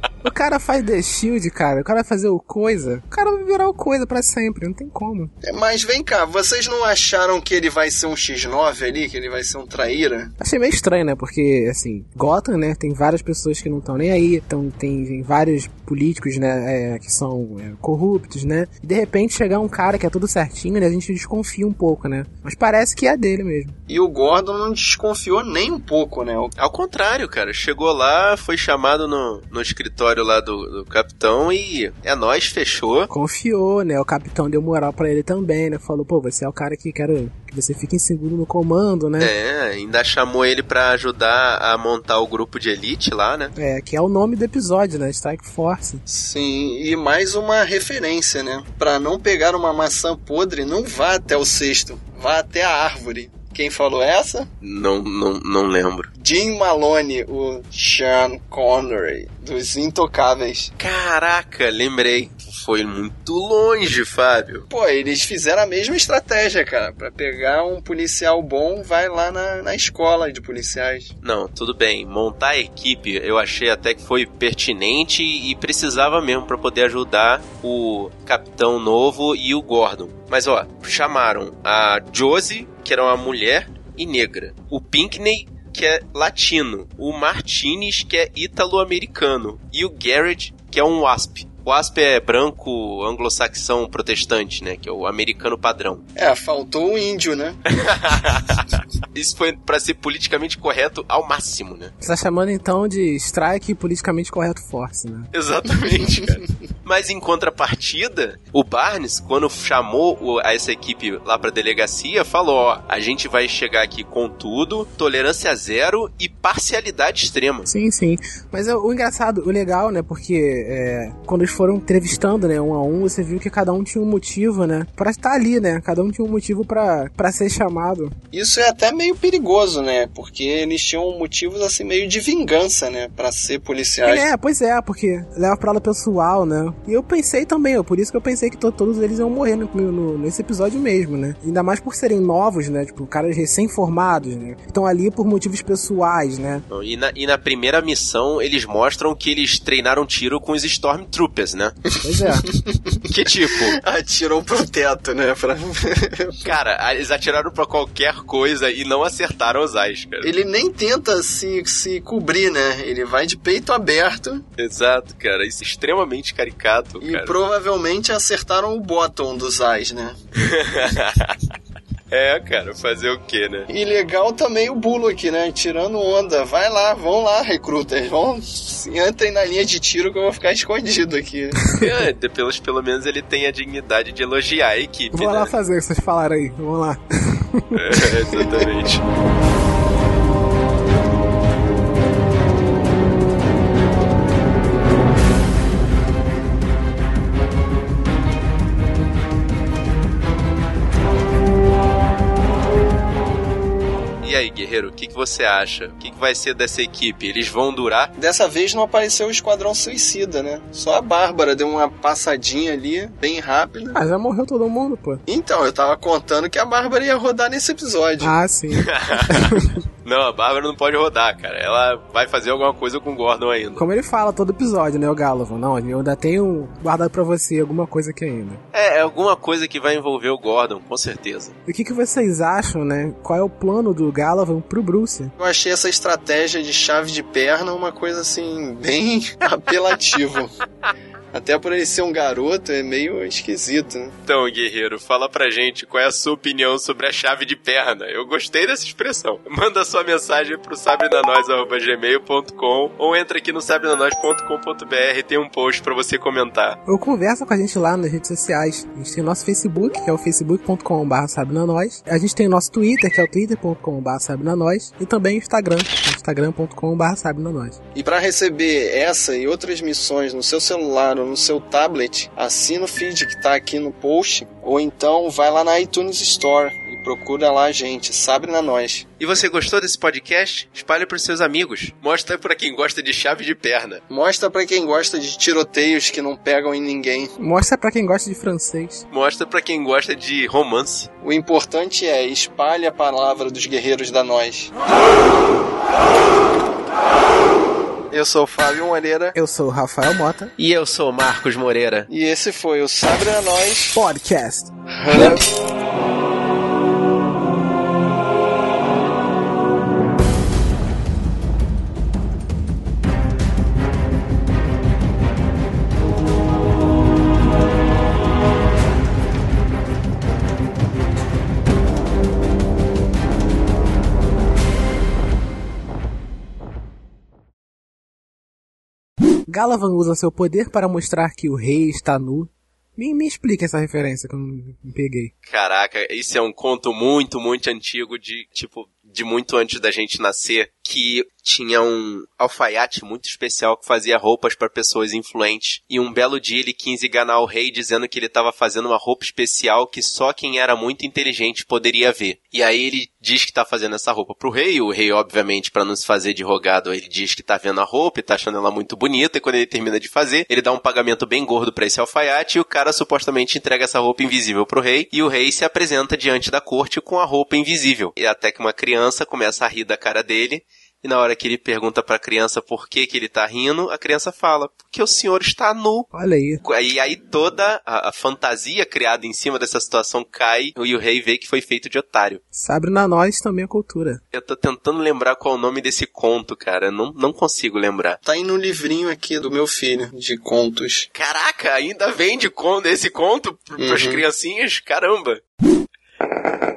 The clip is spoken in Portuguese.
O cara faz The Shield, cara. O cara vai fazer o coisa. O cara vai virar o coisa pra sempre. Não tem como. É, Mas vem cá, vocês não acharam que ele vai ser um X9 ali? Que ele vai ser um traíra? Achei meio estranho, né? Porque, assim, Gotham, né? Tem várias pessoas que não estão nem aí. Então, tem, tem vários políticos, né? é, que são é, corruptos, né? E, de repente, chegar um cara que é tudo certinho, né? A gente desconfia um pouco, né? Mas parece que é dele mesmo. E o Gordon não desconfiou nem um pouco, né? O- Ao contrário, cara, chegou lá, foi chamado no, no escritório lá do, do capitão e é nós fechou. Confiou, né? O capitão deu moral pra ele também, né? Falou, pô, você é o cara que quero que você fique em segundo no comando, né? É, ainda chamou ele pra ajudar a montar o grupo de elite lá, né? É, que é o nome do episódio, né? Strike Force. Sim, e mais uma referência, né? Pra não pegar uma maçã podre, não vá até o cesto, vá até a árvore. Quem falou essa? Não, não, não lembro. Jim Malone, o Sean Connery, dos Intocáveis. Caraca, lembrei. Foi muito longe, Fábio. Pô, eles fizeram a mesma estratégia, cara. Pra pegar um policial bom, vai lá na, na escola de policiais. Não, tudo bem. Montar a equipe eu achei até que foi pertinente e precisava mesmo pra poder ajudar o Capitão Novo e o Gordon. Mas ó, chamaram a Josie, que era uma mulher e negra. O Pinkney, que é latino. O Martinez, que é ítalo-americano. E o Garrett, que é um WASP. O WASP é branco anglo-saxão protestante, né? Que é o americano padrão. É, faltou o índio, né? Isso foi pra ser politicamente correto ao máximo, né? Você tá chamando então de Strike Politicamente Correto Force, né? Exatamente, cara. Mas em contrapartida, o Barnes, quando chamou o- a essa equipe lá pra delegacia, falou: ó, a gente vai chegar aqui com tudo, tolerância zero e parcialidade extrema. Sim, sim. Mas é o engraçado, o legal, né? Porque é, quando eles foram entrevistando, né, um a um, você viu que cada um tinha um motivo, né? Pra estar ali, né? Cada um tinha um motivo pra, pra ser chamado. Isso é até meio perigoso, né? Porque eles tinham motivos assim meio de vingança, né? Pra ser É, policiais. né, pois é, porque leva pra aula pessoal, né? E eu pensei também, ó, por isso que eu pensei que to- todos eles iam morrer no- no- nesse episódio mesmo, né? Ainda mais por serem novos, né? Tipo, caras recém-formados, né? Estão ali por motivos pessoais, né? E na, e na primeira missão, eles mostram que eles treinaram tiro com os Clippers, né? Pois é. Que tipo, Atirou pro teto, né? pra- cara, eles atiraram pra qualquer coisa e não acertaram os ais, cara. Ele nem tenta se, se cobrir, né? Ele vai de peito aberto Exato, cara. Isso é extremamente caricato, e cara. provavelmente acertaram o bottom dos Ais, né? É, cara, fazer o quê, né? E legal também o Bullock, né? Tirando onda. Vai lá, vão lá, recrutas. Vão, entrem na linha de tiro que eu vou ficar escondido aqui. É, de- pelos, pelo menos ele tem a dignidade de elogiar a equipe, Vou né? lá fazer o que vocês falaram aí. Vamos lá. É, exatamente. E aí, guerreiro, o que, que você acha? O que, que vai ser dessa equipe? Eles vão durar? Dessa vez não apareceu o Esquadrão Suicida, né? Só a Bárbara deu uma passadinha ali, bem rápida. Ah, já morreu todo mundo, pô. Então, eu tava contando que a Bárbara ia rodar nesse episódio. Ah, sim. Não, a Bárbara não pode rodar, cara. Ela vai fazer alguma coisa com o Gordon ainda. Como ele fala todo episódio, né, o Galavan? Não, eu ainda tenho guardado pra você alguma coisa aqui ainda. É, é alguma coisa que vai envolver o Gordon, com certeza. E o que, que vocês acham, né? Qual é o plano do Galavan pro Bruce? Eu achei essa estratégia de chave de perna uma coisa assim, bem apelativo. Até por ele ser um garoto, é meio esquisito, né? Então, guerreiro, fala pra gente qual é a sua opinião sobre a chave de perna. Eu gostei dessa expressão. Manda sua mensagem pro sabrenanois.gmail.com ou entra aqui no sabrenanois.com.br tem um post pra você comentar. Ou conversa com a gente lá nas redes sociais. A gente tem o nosso Facebook, que é o facebook.com.br sabinanóis. A gente tem o nosso Twitter, que é o twitter.com.br sabinanóis. E também o Instagram, que é o instagram.com.br sabinanóis. E para receber essa e outras missões no seu celular ou no seu tablet, assina o feed que tá aqui no post, ou então vai lá na iTunes Store e procura lá a gente, sabe na nós. E você gostou desse podcast? Espalhe pros seus amigos. Mostra pra quem gosta de chave de perna. Mostra pra quem gosta de tiroteios que não pegam em ninguém. Mostra pra quem gosta de francês. Mostra pra quem gosta de romance. O importante é espalhe a palavra dos guerreiros da nós. Eu sou o Fábio Moreira Eu sou o Rafael Mota. E eu sou Marcos Moreira. e esse foi o Sabre na Nós. Podcast. Galavan usa seu poder para mostrar que o rei está nu. Me, me explica essa referência que eu não não peguei. Caraca, isso é um conto muito, muito antigo de, tipo, de muito antes da gente nascer, que tinha um alfaiate muito especial que fazia roupas pra pessoas influentes. E um belo dia ele quis enganar o rei dizendo que ele tava fazendo uma roupa especial que só quem era muito inteligente poderia ver. E aí ele diz que tá fazendo essa roupa pro rei, o rei obviamente pra não se fazer de rogado, ele diz que tá vendo a roupa e tá achando ela muito bonita e quando ele termina de fazer, ele dá um pagamento bem gordo pra esse alfaiate e o cara supostamente entrega essa roupa invisível pro rei e o rei se apresenta diante da corte com a roupa invisível. E até que uma criança começa a rir da cara dele e na hora que ele pergunta pra criança por que que ele tá rindo, a criança fala: "Porque o senhor está nu". Olha aí. E aí toda a, a fantasia criada em cima dessa situação cai e o rei vê que foi feito de otário. Sabre na nós também é cultura. Eu tô tentando lembrar qual é o nome desse conto, cara. Eu Não, não consigo lembrar. Tá indo um livrinho aqui do meu filho de contos. Caraca, ainda vende conto, esse conto pr- pras Uhum. criancinhas? Caramba.